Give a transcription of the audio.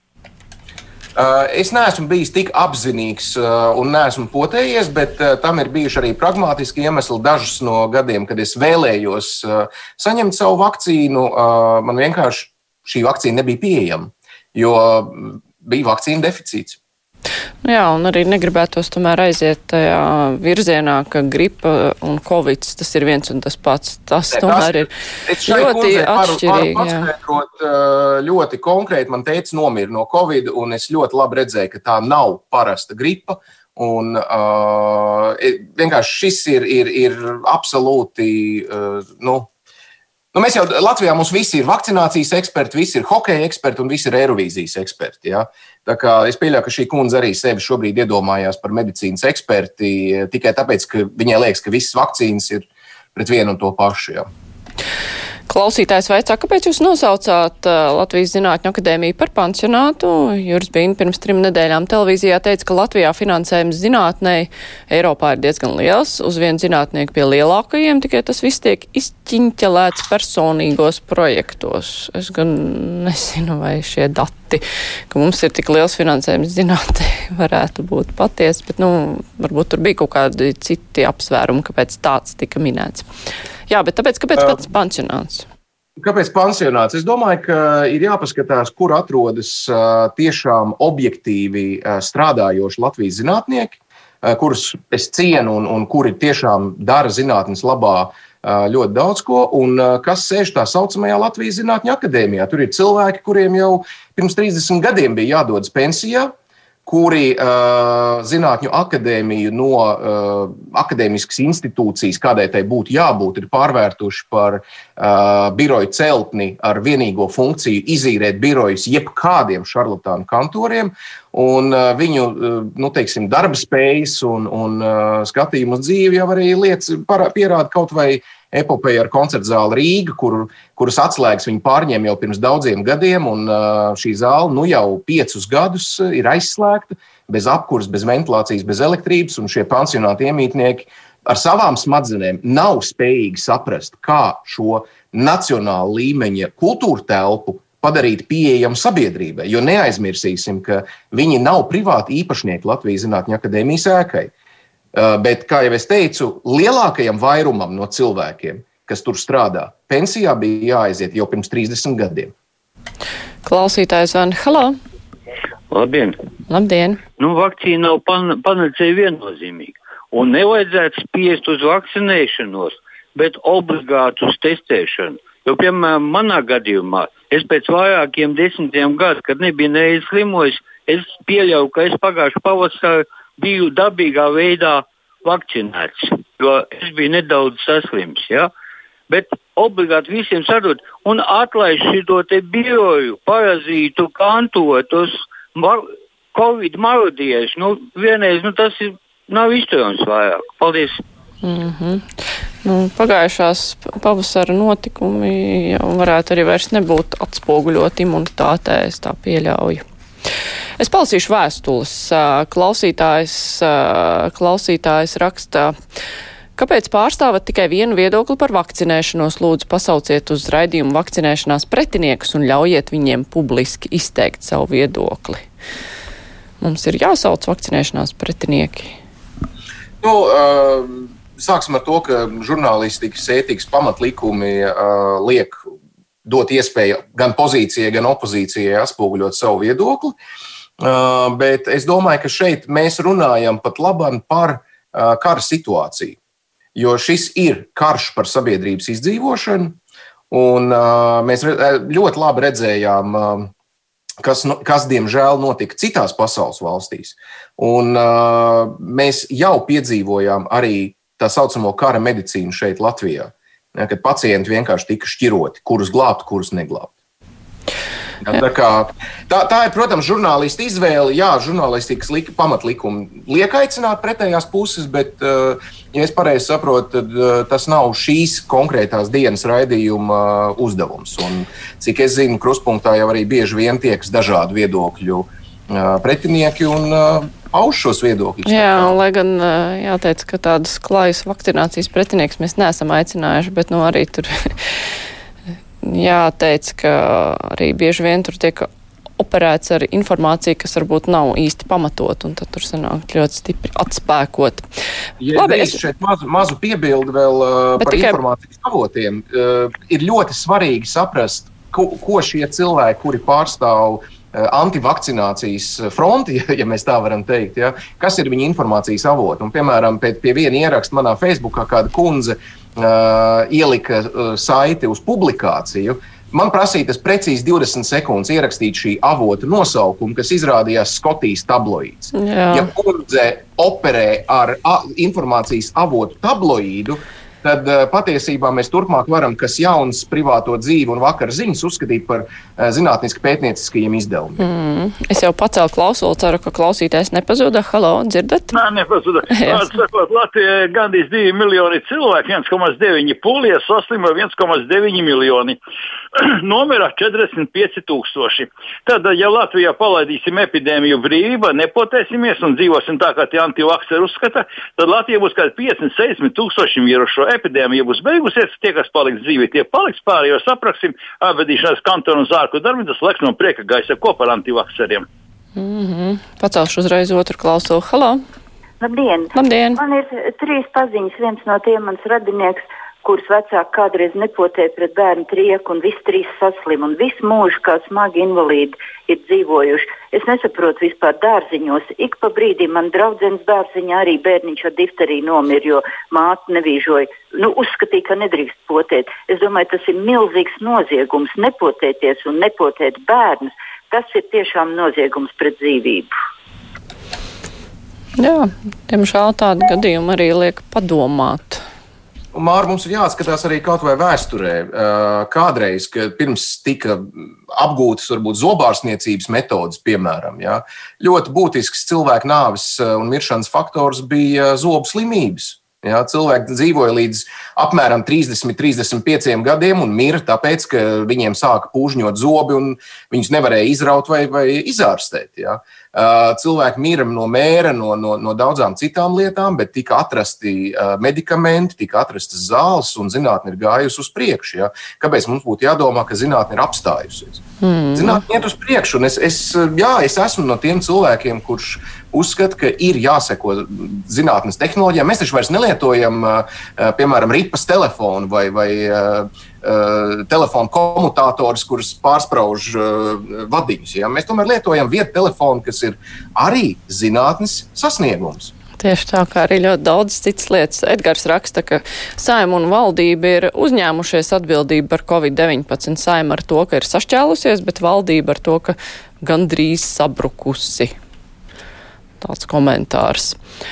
Es neesmu bijis tik apzinīgs un neesmu potējies, bet tam ir bijuši arī pragmatiski iemesli. Dažus no gadiem, kad es vēlējos saņemt savu vakcīnu, man vienkārši šī vakcīna nebija pieejama, jo bija vakcīna deficīts. Jā, un arī negribētos tomēr aiziet tajā virzienā, ka gripa un covid tas ir viens un tas pats. Tas ne, tomēr ir ļoti atšķirīgi. Varu, varu ļoti konkrēti, man teica, nomira no covid, un es ļoti labi redzēju, ka tā nav parasta gripa. Un, uh, vienkārši šis ir, ir, ir absolūti uh, nu, Nu, mēs jau Latvijā mums visi ir vakcinācijas eksperti, visi ir hokeja eksperti un visi ir Eirovīzijas eksperti. Ja? Tā kā es pieļauju, ka šī kundze arī sevi šobrīd iedomājās par medicīnas eksperti tikai tāpēc, ka viņai liekas, ka visas vakcīnas ir pret vienu un to pašu. Ja? Klausītājs vaicā, kāpēc jūs nosaucāt uh, Latvijas Zinātņu akadēmiju par pansionātu? Juris Bīna pirms trim nedēļām televīzijā teica, ka Latvijā finansējums zinātnei Eiropā ir diezgan liels, uz vienu zinātnieku pie lielākajiem, tikai tas viss tiek izķiņķelēts personīgos projektos. Es gan nezinu, vai šie dati, ka mums ir tik liels finansējums zinātnē, varētu būt patiesi, bet, nu, varbūt tur bija kaut kādi citi apsvērumi, kāpēc tāds tika minēts. Jā, bet tāpēc, kāpēc pats pansionāts? Kāpēc pansionāts? Es domāju, ka ir jāpaskatās, kur atrodas tiešām objektīvi strādājoši Latvijas zinātnieki, kurus es cienu un, un kuri tiešām dara zinātnes labā ļoti daudz ko, un kas sēž tā saucamajā Latvijas Zinātņu akadēmijā. Tur ir cilvēki, kuriem jau pirms 30 gadiem bija jādodas pensijā, kuri uh, Zinātņu akadēmiju no uh, akadēmiskas institūcijas, kādai tai būtu jābūt, ir pārvērtuši par uh, biroju celtni ar vienīgo funkciju izīrēt birojus jebkādiem šarlatānu kantoriem. Un uh, viņu uh, nu, teiksim, darba spējas un, un uh, skatījumu uz dzīvi jau arī lietas pierāda kaut vai epopeja ar koncertu zāli Rīga, kur, kuras atslēgas viņi pārņēma jau pirms daudziem gadiem, šī zāle nu jau piecus gadus ir aizslēgta, bez apkurs, bez ventilācijas, bez elektrības, un šie pansionāti iemītnieki ar savām smadzenēm nav spējīgi saprast, kā šo nacionālu līmeņa kultūra telpu padarīt pieejamu sabiedrībai. Jo neaizmirsīsim, ka viņi nav privāti īpašnieki Latvijas Zinātņu akadēmijas ēkai. Uh, bet, kā jau es teicu, lielākajam vairumam no cilvēkiem, kas tur strādā, pensijā bija jāaiziet jau pirms 30 gadiem. Klausītājs Van Halo! Labdien! Labdien. Nu, vakcīna nav pan panacēja viennozīmīga. Un nevajadzētu spiest uz vakcinēšanos bet obligāti uz testēšanu. Jo, piemēram, manā gadījumā, es pēc vairākiem desmitiem gadiem, kad nebiju nereiz slimojis, es pieļauju, ka es pagājušā pavasarī biju dabīgā veidā vakcinēts, jo es biju nedaudz saslims. Ja? Bet obligāti visiem sadot un atlaist šo biroju, parazītu, kantotus, mar Covid marodieši. Nu, vienreiz nu, tas ir, nav izturams vairāk. Paldies! Mm -hmm. Nu, pagājušās pavasara notikumi jau varētu arī vairs nebūt atspoguļot imunitātē, es tā pieļauju. Es palasīšu vēstules. Klausītājs, klausītājs raksta. Kāpēc pārstāvat tikai vienu viedokli par vakcinēšanos? Lūdzu, pasauciet uz raidījumu vakcinēšanās pretiniekus un ļaujiet viņiem publiski izteikt savu viedokli. Mums ir jāsauc vakcinēšanās pretinieki. Nu, uh, sāksim ar to, ka žurnālistikas ētikas pamatlikumi uh, liek dot iespēju gan pozīcijai, gan opozīcijai atspoguļot savu viedokli. Uh, bet es domāju, ka šeit mēs runājam pat labam par uh, kara situāciju. Jo šis ir karš par sabiedrības izdzīvošanu, un uh, mēs ļoti labi redzējām, kas, kas diemžēl notika citās pasaules valstīs. Un mēs jau piedzīvojām arī tā saucamo kara medicīnu šeit, Latvijā ja, kad pacienti vienkārši tika šķiroti, kurus glābt, kurus neglābt. Ja, tā, kā, tā, tā ir, protams, žurnālisti izvēle. Jā, žurnālistikas lika, pamatlikumi liek aicināt pretējās puses, bet, eh, ja es pareizi saprotu, tad eh, tas nav šīs konkrētās dienas raidījuma eh, uzdevums. Un, cik es zinu, kruspunktā jau arī bieži vien tieks dažādu viedokļu pretinieki. Un, pauž šos viedokļus. Jā, lai gan jāteic, ka tādas klājas vakcinācijas pretinieks mēs neesam aicinājuši, bet nu, arī tur jāteic, ka arī bieži vien tur tiek operēts ar informāciju, kas varbūt nav īsti pamatot, un tad tur sanāk ļoti stipri atspēkot. Ja Labi, es šeit mazu, mazu piebildu vēl uh, par tikai... informācijas avotiem. Uh, ir ļoti svarīgi saprast, ko, ko šie cilvēki, kuri pārstāv uh, antivakcinācijas fronti, ja mēs tā varam teikt. Ja? Kas ir viņa informācijas avoti? Un, piemēram, pie, pie viena ieraksta manā Facebookā kāda kundze uh, ielika uh, saiti uz publikāciju. Man prasīja tas precīzi 20 sekundes ierakstīt šī avota nosaukumu, kas izrādījās Skotijas tabloīds. Jā. Ja kundze operē ar a, informācijas avotu tabloīdu, uh, tad uh, patiesībā mēs turpmāk varam kas jauns privāto dzīvi un vakar ziņas uzskatīt par uh, zinātniski pētnieciskajiem izdevumiem. Mm. Es jau pacēlu klausuli, ceru, ka klausītājs nepazuda. Halo, dzirdat? Nē, nepazuda. Sakot, Latvijā ir gandrīz 2 miljoni cilvēku, 1,9 pūlies, saslimo 1,9 miljoni. Nomira 45 tūkstoši. Tad, ja Latvijā palaidīsim epidēmiju brīvībā, nepotēsimies un dzīvosim tā, kā tie antivakseri uzskata, tad Latvijā būs kaut kādi 50-60 tūkstoši mirušo epidēmija būs beigusies, tie, kas paliks dzīvi, tie paliks pārējos apraksim, apvedīšanās kantonu un zārku darbu, tas leks no prieka gaisa kopā ar antivakseriem. Mm -hmm. Pacelšu uzreiz otru klausulu. Halo! Labdien! Labdien! Man ir trīs paziņas, viens no tiem mans radinieks kurus vecāki kādreiz nepotēja pret bērnu trieku, un visi trīs saslim, un visu mūžu kā smagi invalīdi ir dzīvojuši. Es nesaprotu vispār dārziņos. Ik pa brīdim man draudzenes dārziņā arī bērniņš ar difteriju nomira, jo māte nevīžoja. Nu, uzskatīja, ka nedrīkst potēt. Es domāju, tas ir milzīgs noziegums nepotēties un nepotēt bērnus. Tas ir tiešām noziegums pret dzīvību. Jā, diemžēl tādu gadījumu arī liek padomāt. Māra, mums ir jāatskatās arī kaut vai vēsturē. Kādreiz, kad pirms tika apgūtas varbūt zobārstniecības metodas, piemēram, ja, ļoti būtisks cilvēku nāves un miršanas faktors bija zobu slimības. Ja, cilvēki dzīvoja līdz apmēram 30, 35 gadiem un mirra tāpēc, ka viņiem sāka pūžņot zobi un viņus nevarēja izraut vai, vai izārstēt. Ja. Cilvēki mira no mēra, no, no, no daudzām citām lietām, bet tika atrasti medikamenti, tika atrastas zāles un zinātnē ir gājusi uz priekšu. Ja. Kāpēc mums būtu jādomā, ka zinātnē ir apstājusies? Mm. Zinātnē iet uz priekšu, un es, es, jā, es esmu no tiem cilvēkiem, kurš uzskata, ka ir jāseko zinātnes tehnoloģijām. Mēs taču vairs nelietojam, piemēram, ripas telefonu vai, vai telefonu komutātorus, kurus pārsprauž vadiņus. Ja? Mēs tomēr lietojam vietu telefonu, kas ir arī zinātnes sasniegums. Tieši tā kā arī ļoti daudz citas lietas. Edgars raksta, ka saima un valdība ir uzņēmušies atbildību par Covid-19. Saima ar to, ka ir sašķēlusies, bet valdība ar to, ka gandrīz sabrukusi. Tāds komentārs.